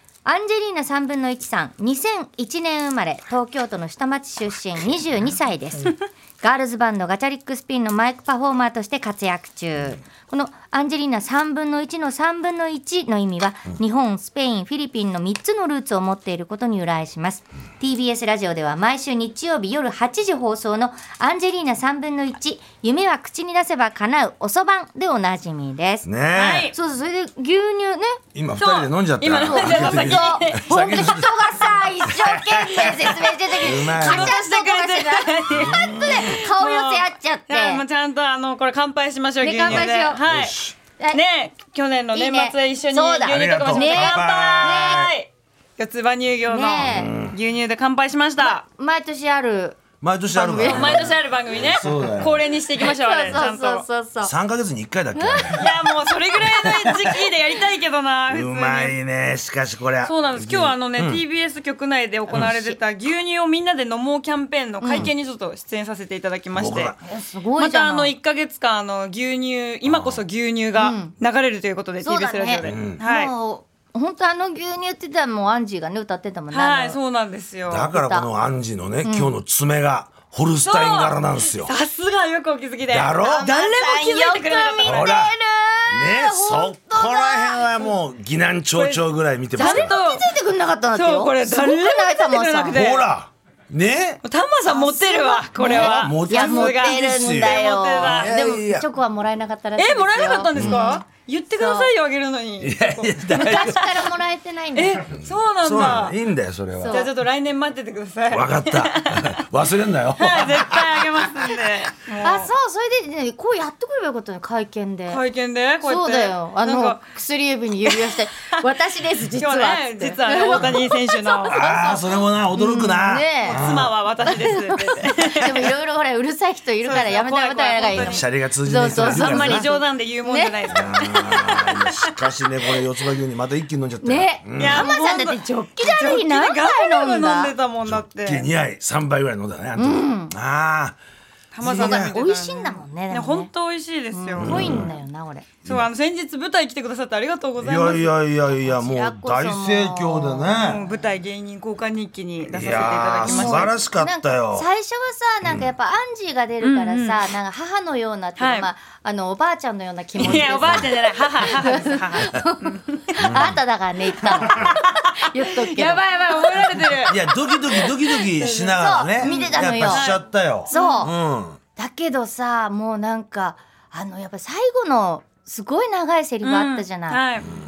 アンジェリーナ3分の1さん2001年生まれ東京都の下町出身22歳ですガールズバンドガチャリックスピンのマイクパフォーマーとして活躍中このアンジェリーナ3分の1の3分の1の意味は日本スペインフィリピンの3つのルーツを持っていることに由来します TBS ラジオでは毎週日曜日夜8時放送の「アンジェリーナ3分の1夢は口に出せば叶うおそばん」でおなじみです、ねえ、はいそうそうそれで牛乳ね今二人で飲んじゃった今飲んじゃった開けて本当に人がさ一生懸命説明してる時うにまいカチャッと かして本当ね顔寄せ合っちゃっい。じゃあもうてちゃんとあのこれ乾杯しましょう。ね牛乳乾杯しようはよい。しね去年の年末いいね一緒にそう牛だ乳とかもしましたね乾乾杯四つ葉乳業のね牛乳で乾杯しました毎年ある毎年あるから毎年ある番組ねそうだよ恒例にしていきましそょうあれちゃうんとそうそうそうそう三ヶ月に一回だっけあいやもうそれぐらいの時期でやりたいけ どな普れ通うにまいねしかしこれそうなんです今日はあのね、TBS 局内で行われてた牛乳をみんなで飲もうキャンペーンの会見にちょっと出演させていただきまして、僕らえすごいまじゃたなあいの1か月間あの牛乳今こそ牛乳が流れるということで、そうだ TBS ラジオで、ねはい、もう本当あの牛乳って言ったらもうアンジーがね歌ってたもんねはい、あのそうなんですよだからこのアンジーのね、今日の爪がホルスタイン柄なんですよさすがよくお気づきでだろ誰も気づいてくれなかったよく見ほてるらね本そ当だこら辺はもう疑難長々ぐらい見てますちけゃんどと気づいてくれなかったんだってよそうこれすごくない誰も気づいて玉くれなくさんてほらねタマさん持ってるわこれは持いや持ってるんだよさすがいやいやいでやもチョコはもらえなかったらしいですえよもらえなかったんですか、言ってくださいよあげるのにいやいや大丈昔からもらえてないんだえよそう夫なんそうなだのいいんだよそれはそうじゃあちょっと来年待っててくださいわかった 忘れんなよはい絶対あげますんでもうあそうそれで、ね、こうやってくればよかったね会見で、会見でこうやってそうだよあなんのか薬指に指輪して「私です実今は」つ日っねて実はね大谷選手の ああそれもな驚くな、ね妻は私です って言っえてでもいろいろほらうるさい人いるからやめてそうやそうめてやめたらいいの怖いシャレが通じない人がいるそうかあそんうまらりな冗談で言うもんじゃないですから、あーしかしねこれ四つ葉牛乳また一気に飲んじゃったよねうんいやマさんだってジョッキである日何回飲ん飲んだでたもんだっ一気てに合い三杯ぐらい飲んだねあんた、あ浜田さん見てたらね美味しいんだもんねでもねね本当美味しいですよ、すごいんだよな俺そうあの先日舞台来てくださってありがとうごあいざいますやいやいやいやもう大盛況だもうね舞台芸人交換日記に出させいていただやーき素まし晴らしかったなんよか最初はさなんかやっぱアンジーが出るからさ、なんか母のようなっていうか、はいまあ、あのおばあちゃんのような気持ちた。でいさやおばあちゃんじゃない母母です母。あんただからね言った の言っとくけどやばいやばい覚えられてる。いやドキドキドキドキしながらそうね見てたのよやっぱしちゃったよそう、うんだけどさもうなんかあのやっぱ最後のすごい長いセリフあったじゃない、はい、